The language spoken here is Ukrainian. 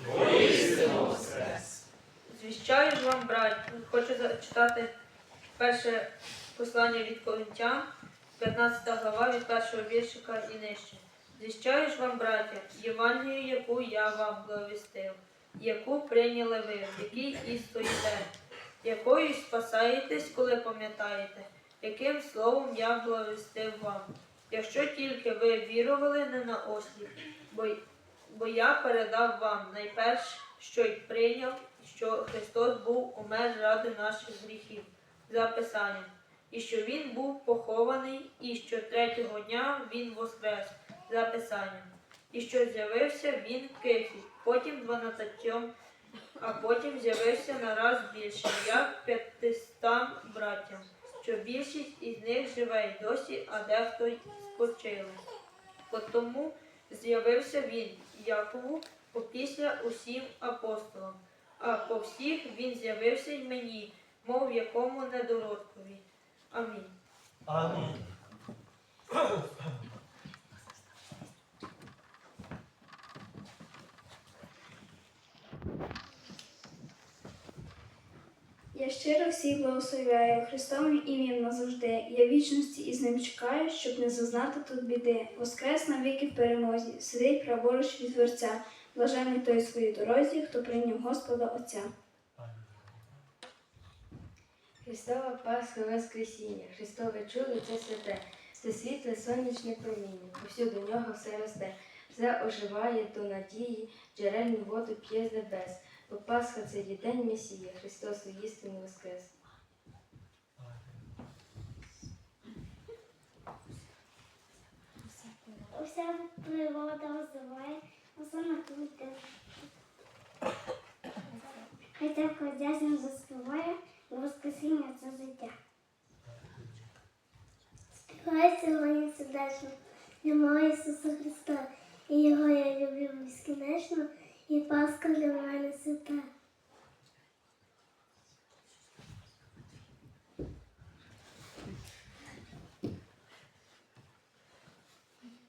зачитати перше послання від Коринтян, 15 глава від першого віршика і нижче. Звіщаю ж вам, браття, Євангелію, яку я вам благовістив, яку прийняли ви, в якій і стоїте, якою спасаєтесь, коли пам'ятаєте, яким словом я благовістив вам. Якщо тільки ви вірували не на осліп, бо, бо я передав вам найперш, що й прийняв, що Христос був умер ради наших гріхів, за Писанням, і що Він був похований, і що третього дня Він воскрес, за Писанням, і що з'явився Він Кифі, потім дванадцятьом, а потім з'явився нараз більше, як п'ятистам братям, що більшість із них живе й досі, а дехто й спочили. Тому з'явився він Якову опісля усім апостолам, а по всіх він з'явився й мені, мов якому недородкові. Амінь. Амінь. Я щиро всіх благословляю Христовим ім'ям назавжди. Я вічності і з ним чекаю, щоб не зазнати тут біди. Воскрес на віки в перемозі, сидить праворуч від Творця, блажений той своїй дорозі, хто прийняв Господа Отця. Христова Пасха Воскресіння, Христове чудо це святе, це світле сонячне проміння, повсюди нього все росте, все оживає до надії, джерельну воду п'є з небес, бо Пасха це є день Месія, Христос у істину воскрес. Уся природа озиває. Хоча ходясям заспіває, воскресіння це життя. Співай сьогодні сердечно, немає Ісуса Христа, і його я люблю безкінечно, і Пасха для мене свята.